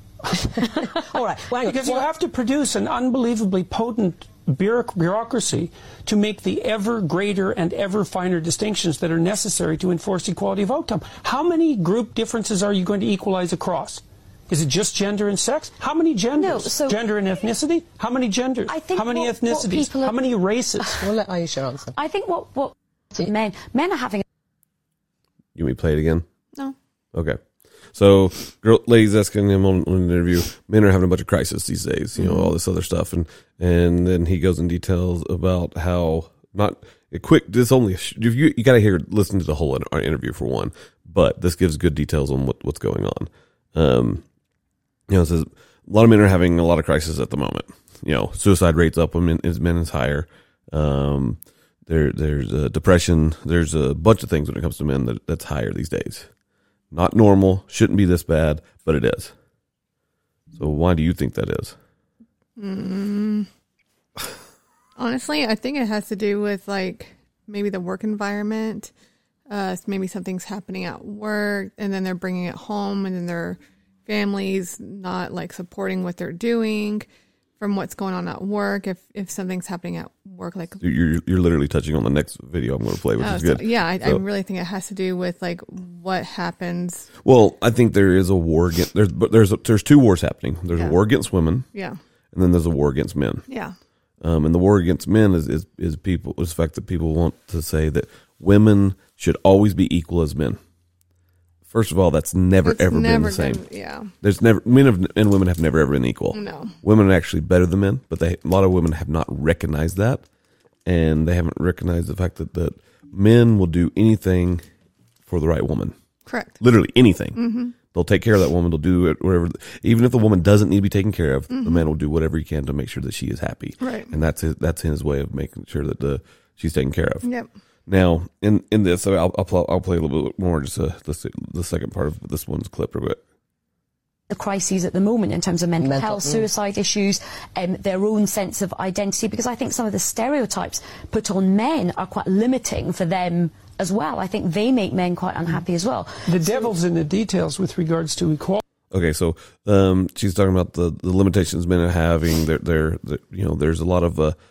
All right. Well, hang on. Because you Well, have to produce an unbelievably potent bureauc- bureaucracy to make the ever greater and ever finer distinctions that are necessary to enforce equality of outcome. How many group differences are you going to equalize across? Is it just gender and sex? How many genders? so- gender and ethnicity? How many genders? I think How many what- what ethnicities? people are- How many races? we'll let Aisha answer. I think what, what men men are having You want me to play it again? No. Okay. So, girl, ladies asking him on, on an interview, men are having a bunch of crises these days. You know all this other stuff, and and then he goes in details about how not a quick. This only if you you got to hear listen to the whole in- interview for one, but this gives good details on what, what's going on. Um, you know, it says a lot of men are having a lot of crises at the moment. You know, suicide rates up when men is men is higher. Um, there there's uh depression. There's a bunch of things when it comes to men that, that's higher these days. Not normal. Shouldn't be this bad, but it is. So why do you think that is? Honestly, I think it has to do with like maybe the work environment. Uh, maybe something's happening at work, and then they're bringing it home, and then their families not like supporting what they're doing from what's going on at work. If if something's happening at work, like You're you're literally touching on the next video I'm going to play, which oh, is so- good. yeah, I, I So- really think it has to do with like what happens. Well, I think there is a war against there's but there's there's two wars happening. There's a Yeah. war against women, Yeah, and then there's a war against men. yeah, um, and the war against men is, is is people is the fact that people want to say that women should always be equal as men. First of all, that's never It's ever been the been- same. yeah, There's never men have, and women have never ever been equal. No. women are actually better than men, but they a lot of women have not recognized that, and they haven't recognized the fact that that men will do anything for the right woman correct. literally anything. They'll take care of that woman. They'll do it whatever. Even if the woman doesn't need to be taken care of, the man will do whatever he can to make sure that she is happy. Right. And that's his, that's his way of making sure that the she's taken care of. Yep. Now in in this, so I'll I'll, pl- I'll play a little bit more just uh, the se- the second part of this one's clip real quick. the crises at the moment in terms of mental, Mental, health, mm. suicide issues, um, their own sense of identity, because I think some of the stereotypes put on men are quite limiting for them as well. I think they make men quite unhappy as well. The devil's in the details with regards to equality. Okay, so um, she's talking about the, the limitations men are having. There, there, there- you know, there's a lot of a uh,